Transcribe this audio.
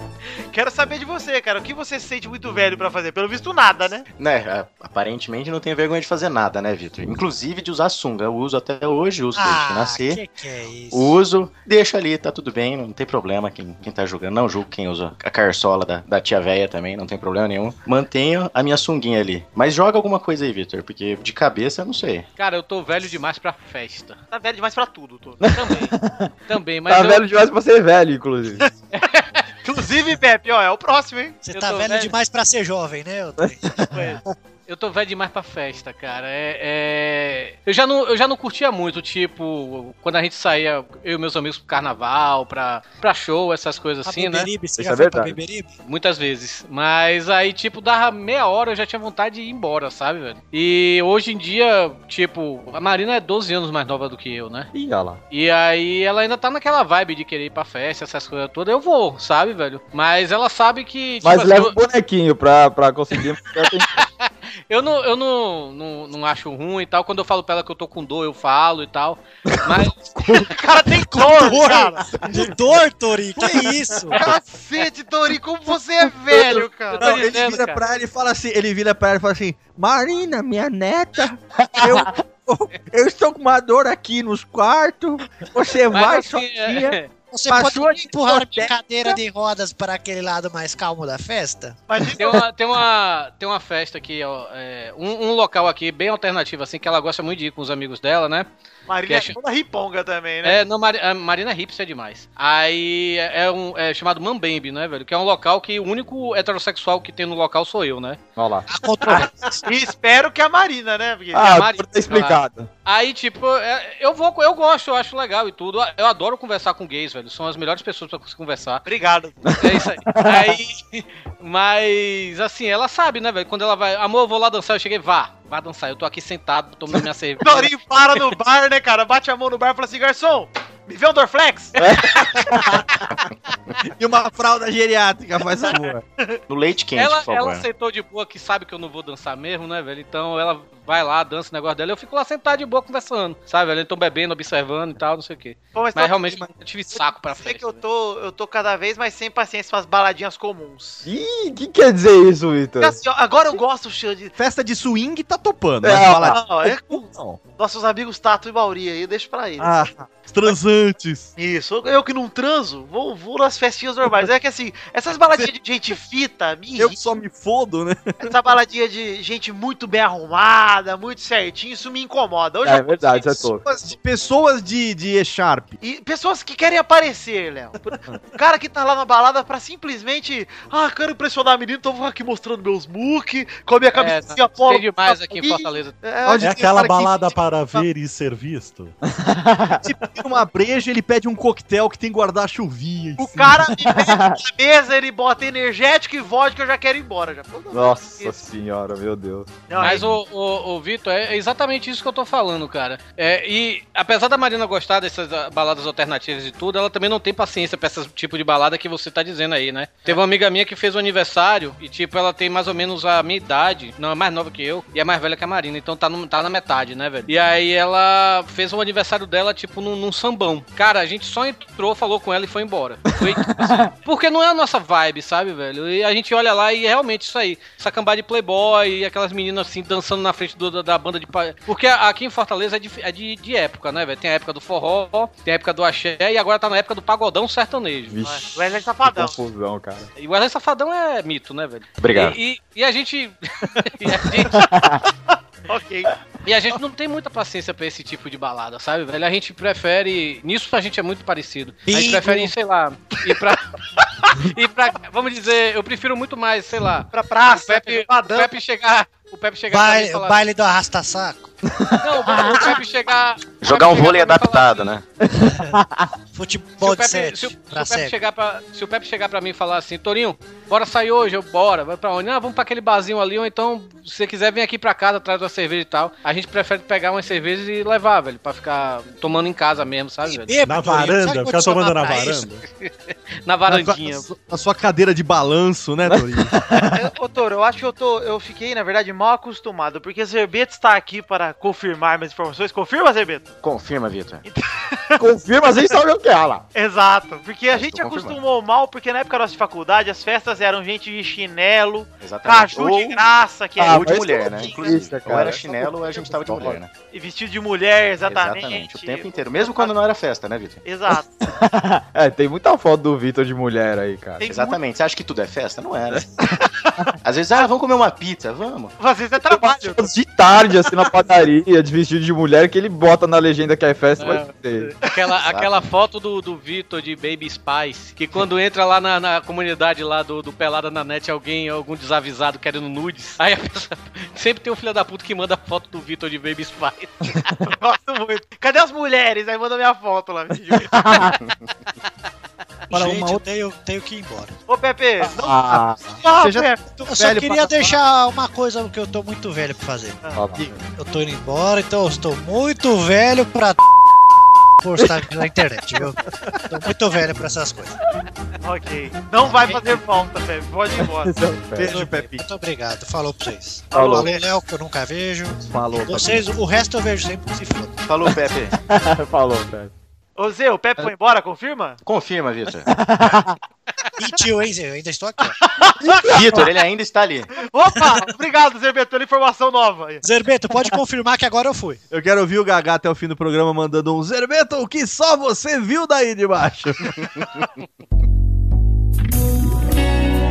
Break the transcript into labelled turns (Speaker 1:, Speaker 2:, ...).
Speaker 1: quero saber de você, cara. O que você se sente muito velho pra fazer? Pelo visto, nada, né?
Speaker 2: Né, a- aparentemente não tenho vergonha de fazer nada, né, Vitor? Inclusive de usar sunga. Eu uso até hoje, uso desde que
Speaker 3: Ah,
Speaker 2: nasci.
Speaker 3: que que é isso?
Speaker 2: Uso, deixo ali, tá tudo bem, não tem problema quem, quem tá julgando. Não julgo quem usa a carçola da, da tia véia também, não tem problema nenhum. Mantenho a minha sunguinha ali. Mas joga alguma coisa aí, Vitor, porque de cabeça eu não sei.
Speaker 4: Cara, eu tô velho demais pra festa.
Speaker 1: Tá velho demais pra tudo, tô.
Speaker 4: Também. Também, mas
Speaker 5: tá
Speaker 4: eu,
Speaker 5: velho demais pra ser velho, inclusive.
Speaker 1: Inclusive, Pepe, ó, é o próximo, hein?
Speaker 3: Você
Speaker 4: Eu
Speaker 3: tá
Speaker 4: tô
Speaker 3: velho
Speaker 4: velho.
Speaker 3: demais pra ser jovem, né? Otair?
Speaker 4: eu tô velho demais pra festa, cara. É, é- Eu, já não, eu já não curtia muito, tipo, quando a gente saía, eu e meus amigos pro carnaval, pra, pra show, essas coisas
Speaker 3: Pra
Speaker 4: assim, né?
Speaker 3: Beberibe, você
Speaker 5: Isso
Speaker 3: já
Speaker 5: é
Speaker 3: foi pra
Speaker 5: verdade.
Speaker 3: Beberibe?
Speaker 4: Muitas vezes. Mas aí, tipo, dava meia hora eu já tinha vontade de ir embora, sabe, velho? E hoje em dia, tipo, a Marina é 12 anos mais nova do que eu, né?
Speaker 5: Ih, olha lá.
Speaker 4: E aí ela ainda tá naquela vibe de querer ir pra festa, essas coisas todas. Eu vou, sabe, velho? Mas ela sabe que. tipo,
Speaker 5: Mas
Speaker 4: assim,
Speaker 5: leva
Speaker 4: eu-
Speaker 5: o bonequinho pra, pra conseguir.
Speaker 4: Eu não, eu não, não, não acho ruim e tal. Quando eu falo pra ela que eu tô com dor, eu falo e tal. Mas
Speaker 1: O cara tem cor, cara.
Speaker 3: Do Dor, Tori, que isso?
Speaker 1: Cacete, Tori, como você é velho, cara.
Speaker 4: Não,
Speaker 6: ele
Speaker 4: dizendo,
Speaker 6: vira
Speaker 4: cara.
Speaker 6: pra ela e fala assim, ele vira pra ela e fala assim, Marina, minha neta, eu, eu estou com uma dor aqui nos quartos, você
Speaker 4: Mas,
Speaker 6: vai
Speaker 4: assim,
Speaker 6: sozinha.
Speaker 4: é-
Speaker 3: Você
Speaker 6: Passou
Speaker 3: pode
Speaker 6: a
Speaker 3: empurrar a
Speaker 6: discoteca.
Speaker 3: minha cadeira de rodas para aquele lado mais calmo da festa?
Speaker 4: Tem uma, tem uma, tem uma festa aqui, ó, é, um, um local aqui bem alternativo, assim, que ela gosta muito de ir com os amigos dela, né?
Speaker 1: Marina é
Speaker 4: Cash.
Speaker 1: toda riponga também, né?
Speaker 4: É, não, Mari- a Marina é hipster demais. Aí é, um, é chamado Mambembe, né, velho? Que é um local que o único heterossexual que tem no local sou eu, né?
Speaker 5: Olha lá.
Speaker 3: A controvérsia.
Speaker 1: E espero que a Marina, né? Porque
Speaker 5: Ah,
Speaker 4: Mari-
Speaker 5: tá explicado.
Speaker 4: Aí, tipo, é, eu vou, eu gosto, eu acho legal e tudo. Eu adoro conversar com gays, velho. São as melhores pessoas pra se conversar.
Speaker 1: Obrigado.
Speaker 4: É isso aí. Aí, mas assim, ela sabe, né, velho? Quando ela vai, amor, eu vou lá dançar, eu cheguei, vá, vá dançar. Eu tô aqui sentado, tomando minha cerveja.
Speaker 1: Torinho para no bar, né, cara? Bate a mão no bar e fala assim, garçom, me vê um Dorflex?
Speaker 6: É. E uma fralda geriátrica, faz favor.
Speaker 2: No leite quente,
Speaker 4: Ela,
Speaker 2: por favor.
Speaker 4: ela aceitou de boa que sabe que eu não vou dançar mesmo, né, velho? Então ela vai lá, dança o negócio dela, eu fico lá sentado de boa conversando, sabe, velho? Então bebendo, observando e tal, não sei o quê.
Speaker 1: Pô, mas
Speaker 4: Mas
Speaker 1: tá-
Speaker 4: realmente eu tive saco pra
Speaker 1: Sei
Speaker 4: frente.
Speaker 1: que eu tô, eu tô cada vez mais sem paciência com as baladinhas comuns.
Speaker 5: Ih, o que quer dizer isso, Vitor?
Speaker 1: Porque assim, ó, agora eu gosto, Xande.
Speaker 6: Tá. Festa de swing tá topando,
Speaker 5: É,
Speaker 6: mas
Speaker 5: ó,
Speaker 6: fala
Speaker 1: Não, é com
Speaker 6: não.
Speaker 1: nossos amigos Tato e Mauri aí, deixa pra eles.
Speaker 6: Ah, os transantes.
Speaker 1: Isso, eu- eu que não transo, vou, vou nas festinhas normais. É que assim, essas baladinhas de gente fita, me
Speaker 6: Eu
Speaker 1: irrita.
Speaker 6: que só me fodo, né?
Speaker 1: essa baladinha de gente muito bem arrumada, muito certinho, isso me incomoda. Hoje
Speaker 5: É
Speaker 1: eu-
Speaker 5: verdade, você é tosco.
Speaker 6: Pessoas de, de E-Sharp.
Speaker 1: E pessoas que querem aparecer, Léo. O cara que tá lá na balada pra simplesmente. Ah, quero impressionar a menina, então vou aqui mostrando meus muque, com a minha camisinha
Speaker 4: É,
Speaker 1: polo.
Speaker 4: tem demais aqui em
Speaker 1: Ih,
Speaker 4: Fortaleza.
Speaker 1: É,
Speaker 6: Onde
Speaker 7: É
Speaker 6: tem
Speaker 7: aquela
Speaker 6: cara que
Speaker 3: tipo
Speaker 7: balada para ver e ser visto.
Speaker 6: Tipo, Se pega uma breja, ele pede um coquetel que tem guardar chuvinha
Speaker 1: O cara me um mete na mesa, ele bota energético e vodka, eu já quero ir embora. Já.
Speaker 5: Nossa senhora, meu Deus.
Speaker 1: Não,
Speaker 4: Mas
Speaker 1: aí-
Speaker 4: o, o, o Vitor, é exatamente isso que eu tô falando, cara. É, e apesar da Marina gostar dessas ah, baladas alternativas e tudo, ela também não tem paciência pra esse tipo de balada que você tá dizendo aí,
Speaker 1: É.
Speaker 4: né? Teve uma amiga minha que fez um aniversário e, tipo, ela tem mais ou menos a minha idade, não, é mais nova que eu, e é mais velha que a Marina, então tá, no, tá na metade, né, velho? E aí ela fez o aniversário dela, tipo, num, num sambão. Cara, a gente só entrou, falou com ela e foi embora. Foi, tipo, assim, porque não é a nossa vibe, sabe, velho? E a gente olha lá e é realmente isso aí. Essa cambada de playboy e aquelas meninas assim dançando na frente do- da, da banda de. pa- Porque a- aqui em Fortaleza é, de, é de, de época, né, velho? Tem a época do forró, tem a época do axé e agora tá na época do pagodão sertanejo.
Speaker 5: Vixe,
Speaker 1: Wesley
Speaker 5: que
Speaker 1: Safadão.
Speaker 5: confusão, cara.
Speaker 4: E o Wesley Safadão é mito, né, velho?
Speaker 2: Obrigado.
Speaker 4: E, e- e a gente. e a gente
Speaker 1: Ok.
Speaker 4: e a gente não tem muita paciência pra esse tipo de balada, sabe, velho? A gente prefere. Nisso a gente é muito parecido. A gente
Speaker 3: Bingo.
Speaker 4: prefere, sei lá, ir pra. ir pra. Vamos dizer, eu prefiro muito mais, sei lá.
Speaker 1: Pra
Speaker 4: O
Speaker 1: praça,
Speaker 4: Pepe, o
Speaker 1: Safadão.
Speaker 4: Pepe chegar. O Pepe chegar pra mim
Speaker 3: Baile,
Speaker 4: e falar. assim,
Speaker 3: baile do arrasta-saco.
Speaker 4: Não, o Pepe chegar. o Pepe
Speaker 2: Jogar um
Speaker 4: chegar
Speaker 2: vôlei
Speaker 4: pra mim e falar
Speaker 2: adaptado,
Speaker 4: assim,
Speaker 2: né?
Speaker 4: se o
Speaker 3: Futebol de
Speaker 4: Pepe-
Speaker 3: sete.
Speaker 4: se o- se o
Speaker 3: pra
Speaker 4: Pepe
Speaker 3: sete.
Speaker 4: chegar pra- Se o Pepe chegar pra mim e falar assim, Torinho, bora sair hoje, eu bora, vai pra onde? Ah, vamos pra aquele barzinho ali, ou então, se você quiser, vem aqui pra casa, traz uma cerveja e tal. A gente prefere pegar umas cervejas e levar, velho, pra ficar tomando em casa mesmo, sabe,
Speaker 3: E
Speaker 4: velho?
Speaker 3: bêbado,
Speaker 7: Na
Speaker 3: Torinho, sabe
Speaker 7: varanda,
Speaker 3: quando
Speaker 7: ficar
Speaker 3: chama
Speaker 7: tomando na
Speaker 3: pra isso?
Speaker 7: varanda.
Speaker 4: Na varandinha.
Speaker 6: Na sua- na sua cadeira de balanço, né, Torinho?
Speaker 1: Eu- Ô, Toro, eu acho que eu, tô, eu fiquei, na verdade, mal acostumado, porque Zerbeto está aqui para confirmar minhas informações. Confirma, Zerbeto?
Speaker 2: Confirma, Vitor.
Speaker 5: Confirma,
Speaker 2: assim,
Speaker 5: vocês sabem o que é lá.
Speaker 1: Exato, porque a gente
Speaker 2: tô confirmando.
Speaker 1: acostumou mal, porque na época nossa de faculdade as festas eram gente de chinelo,
Speaker 2: Exatamente.
Speaker 1: caju de graça, que é
Speaker 2: ou de
Speaker 5: mas
Speaker 2: mulher,
Speaker 5: isso
Speaker 2: né?
Speaker 5: é
Speaker 2: Inclusive,
Speaker 5: notícia,
Speaker 2: ou
Speaker 5: cara.
Speaker 2: era chinelo ou a gente tava de mulher, né?
Speaker 1: e vestido de mulher, exatamente.
Speaker 2: O tempo inteiro. Mesmo quando não era festa, né, Vitor?
Speaker 1: Exato.
Speaker 5: É, tem muita foto do Vitor de mulher aí, cara.
Speaker 1: Tem muito...
Speaker 2: Exatamente. Você acha que tudo é festa? Não era. Às vezes, ah, vamos comer uma pizza, vamos.
Speaker 1: Às vezes é
Speaker 5: Tem umas
Speaker 1: trabalho.
Speaker 5: fotos de tarde, assim, na padaria, de vestido de mulher, que ele bota na legenda que é festa,
Speaker 4: É.
Speaker 5: mas tem.
Speaker 4: Aquela,
Speaker 2: Exato.
Speaker 4: aquela foto do, do Vitor de Baby Spice, que quando entra lá na, na comunidade lá do, do Pelada na Net, alguém, algum desavisado querendo nudes, aí a pessoa, sempre tem um filho da puta que manda a foto do Vitor de Baby Spice.
Speaker 1: Gosto muito. Cadê as mulheres? Aí manda minha foto lá. vestido de-
Speaker 6: Para
Speaker 3: Gente,
Speaker 6: uma
Speaker 3: eu tenho, tenho que ir embora.
Speaker 1: Ô, Pepe, não
Speaker 5: Ah,
Speaker 1: fala,
Speaker 6: você já-
Speaker 1: Pepe.
Speaker 3: Eu só
Speaker 6: velho
Speaker 3: queria
Speaker 6: pra-
Speaker 3: deixar uma coisa que eu tô muito velho pra fazer.
Speaker 5: fala.
Speaker 3: Eu tô indo embora, então eu estou muito velho pra postar na internet, viu? Tô muito velho pra essas coisas.
Speaker 1: Ok. Não vai fazer falta, Pepe. Pode ir embora.
Speaker 6: Beijo, Pepe.
Speaker 3: Muito obrigado, falou pra vocês.
Speaker 5: Falou.
Speaker 3: Valeu, Léo, que eu nunca vejo.
Speaker 6: Falou.
Speaker 3: Vocês, o resto eu vejo sempre se foda.
Speaker 2: Falou, Pepe.
Speaker 5: Falou, cara.
Speaker 1: Ô, Zé, o Pepe foi embora, confirma?
Speaker 2: Confirma, Vitor.
Speaker 3: Mentiu, hein, Zé? Eu ainda estou aqui. ó.
Speaker 2: Vitor, ele ainda está ali.
Speaker 1: Opa! Obrigado, Zé Beto, pela informação nova. aí.
Speaker 3: Zerbeto, pode confirmar que agora eu fui.
Speaker 6: Eu quero ouvir o Gagá até o fim do programa mandando um Zerbeto, o que só você viu daí de baixo.